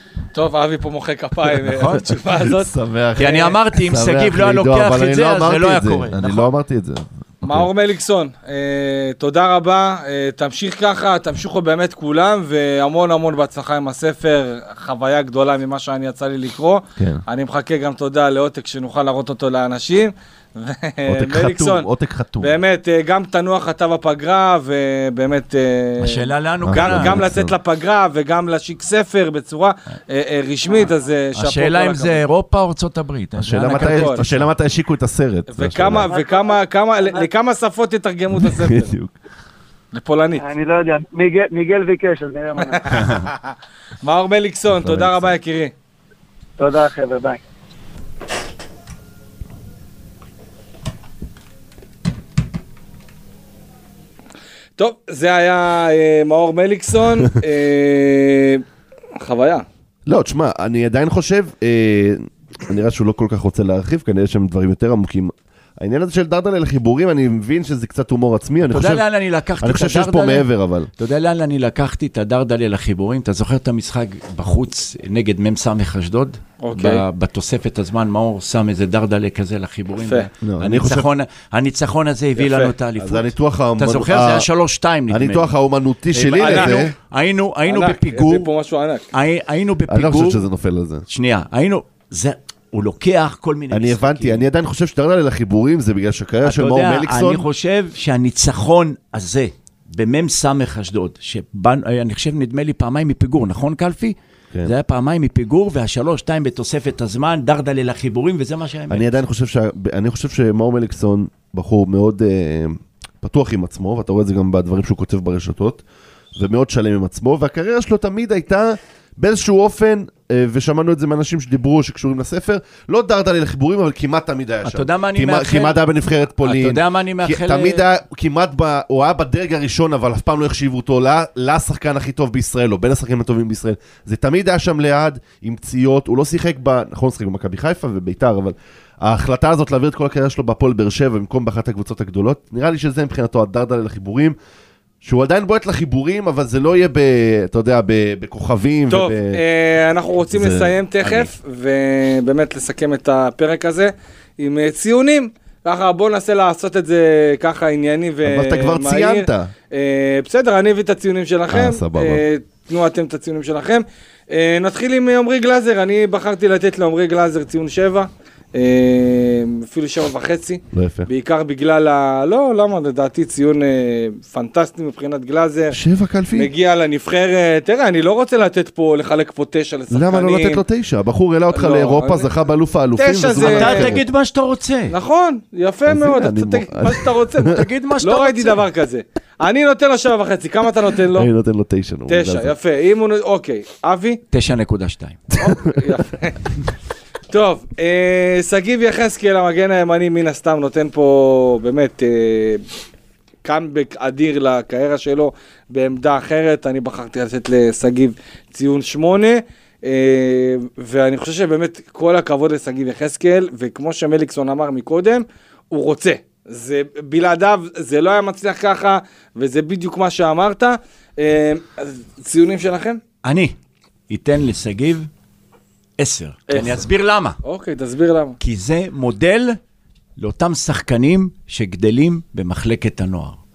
טוב, אבי פה מוחא כפיים אה, נכון. בתשובה הזאת. שמח. כי אני אמרתי, אם שגיב לא היה לוקח אבל את זה, לא אז זה לא היה קורה. אני נכון. לא אמרתי את זה. מאור מליקסון, אה, תודה רבה, אה, תמשיך ככה, תמשיכו באמת כולם, והמון המון בהצלחה עם הספר, חוויה גדולה ממה שאני יצא לי לקרוא. כן. אני מחכה גם תודה לעותק שנוכל להראות אותו לאנשים. עותק חתום, עותק חתום. באמת, אה, גם תנוח אתה בפגרה, ובאמת... אה, השאלה לאן הוא גם, קנה. גם. לצאת לפגרה וגם להשיק ספר בצורה אה, אה, רשמית, אז אה, שאפו השאלה אם. זה אירופה או ארצות הברית. השאלה מתי- השיקו את הסרט. וכמה, לכמה שפות יתרגמו את הספר? בדיוק. לפולנית. אני לא יודע, מיגל, ביקש, אז נראה מה נעשה. מאור מליקסון, תודה רבה יקירי. תודה חבר'ה, ביי. טוב, זה היה אה, מאור מליקסון. אה, חוויה. לא, תשמע, אני עדיין חושב, אה, נראה שהוא לא כל כך רוצה להרחיב, כנראה שהם דברים יותר עמוקים. העניין הזה של דרדלה לחיבורים, אני מבין שזה קצת הומור עצמי, אני אתה יודע חושב, לאן אני לקחתי אני את חושב שיש פה הדרדלה? מעבר, אבל. אתה יודע לאן אני לקחתי את הדרדלה לחיבורים? אתה זוכר את המשחק בחוץ נגד מ"ס אשדוד? אוקיי. בתוספת הזמן מאור שם איזה דרדלה כזה לחיבורים. יפה. לא, אני חושב- הניצחון- הזה הביא. לנו את האליפות. אז הניתוח האומנ- אתה זוכר? זה היה 3-2 נדמה לי. הניתוח האומנותי שלי אנחנו- לזה, היינו בפיגור, הביא פה משהו ענק. הי- היינו אני לא בפיגור. חושב שזה נופל על זה. שנייה, היינו, זה, הוא לוקח כל מיני אני הבנתי, אני עדיין חושב שדרדלה לחיבורים זה בגלל שהקריירה אתה של מאור יודע, מליקסון, אני חושב שהניצחון הזה, במ"ס אשדוד, שאני חושב, נדמה לי פעמיים מפיגור, נכון קלפי? כן. זה היה פעמיים מפיגור, והשלוש-שתיים בתוספת הזמן, דרדלה לחיבורים, וזה מה שהאמת. אני עדיין חושב שה- אני חושב שמאור מליקסון בחור מאוד אה, פתוח עם עצמו, ואתה רואה את זה גם בדברים שהוא כותב ברשתות, ומאוד שלם עם עצמו, והקריירה שלו תמיד הייתה באיזשהו אופן, ושמענו את זה מאנשים שדיברו, שקשורים לספר, לא דרדלה לחיבורים, אבל כמעט תמיד היה אתה שם. יודע מה אני מאחל? כמעט היה בנבחרת פולין. אתה יודע מה אני מאחל? תמיד היה, כמעט, ב, הוא היה בדרג הראשון, אבל אף פעם לא החשיבו אותו לשחקן הכי טוב בישראל, או בין השחקנים הטובים בישראל. זה תמיד היה שם ליד, עם פציעות, הוא לא שיחק ב... נכון, שיחק במכבי חיפה וביתר, אבל ההחלטה הזאת להעביר את כל הקריירה שלו בהפועל באר שבע במקום באחת הקבוצות הגדולות, נראה לי שזה מבחינתו הדרדלה לחיבורים. שהוא עדיין בועט לחיבורים, אבל זה לא יהיה ב... אתה יודע, ב, בכוכבים. טוב, וב... אה, אנחנו רוצים זה- לסיים תכף, ובאמת לסכם את הפרק הזה עם אה, ציונים. ככה, בואו ננסה לעשות את זה ככה ענייני ומהיר. אבל אתה כבר ציינת. אה, בסדר, אני אביא את הציונים שלכם. אה, סבבה. אה, תנו אתם את הציונים שלכם. אה, נתחיל עם עמרי גלאזר, אני בחרתי לתת לעמרי גלאזר ציון 7, אפילו 7 וחצי. לא יפה. בעיקר בגלל ה... לא, למה? לדעתי ציון אה, פנטסטי מבחינת גלאזר. שבע קלפי? מגיע לנבחרת, תראה, אני לא רוצה לתת פה, לחלק פה תשע לשחקנים. למה לא לתת לו תשע? הבחור העלה אותך לא, לאירופה, זכה באלוף האלופים. תשע זה- אתה. תגיד מה שאתה רוצה. נכון, יפה מאוד, אתה תגיד מה שאתה רוצה. תגיד מה שאתה לא ראיתי רוצה. דבר כזה. אני נותן לו שבע וחצי, כמה אתה נותן לו? אני נותן לו תשע. תשע. יפה. אם הוא... נו- אוקיי, אבי? 9.2. יפה. טוב, אה, שגיב יחזקאל, המגן הימני, מן הסתם נותן פה באמת אה, קאמבק אדיר לקריירה שלו בעמדה אחרת. אני בחרתי לתת לשגיב ציון שמונה. אה, ואני חושב שבאמת כל הכבוד לשגיב יחזקאל, וכמו שמליקסון אמר מקודם, הוא רוצה. זה בלעדיו, זה לא היה מצליח ככה, וזה בדיוק מה שאמרת. אה, ציונים שלכם? אני אתן לשגיב 10. עשר. אני אסביר למה. אוקיי, תסביר למה. כי זה מודל לאותם שחקנים שגדלים במחלקת הנוער.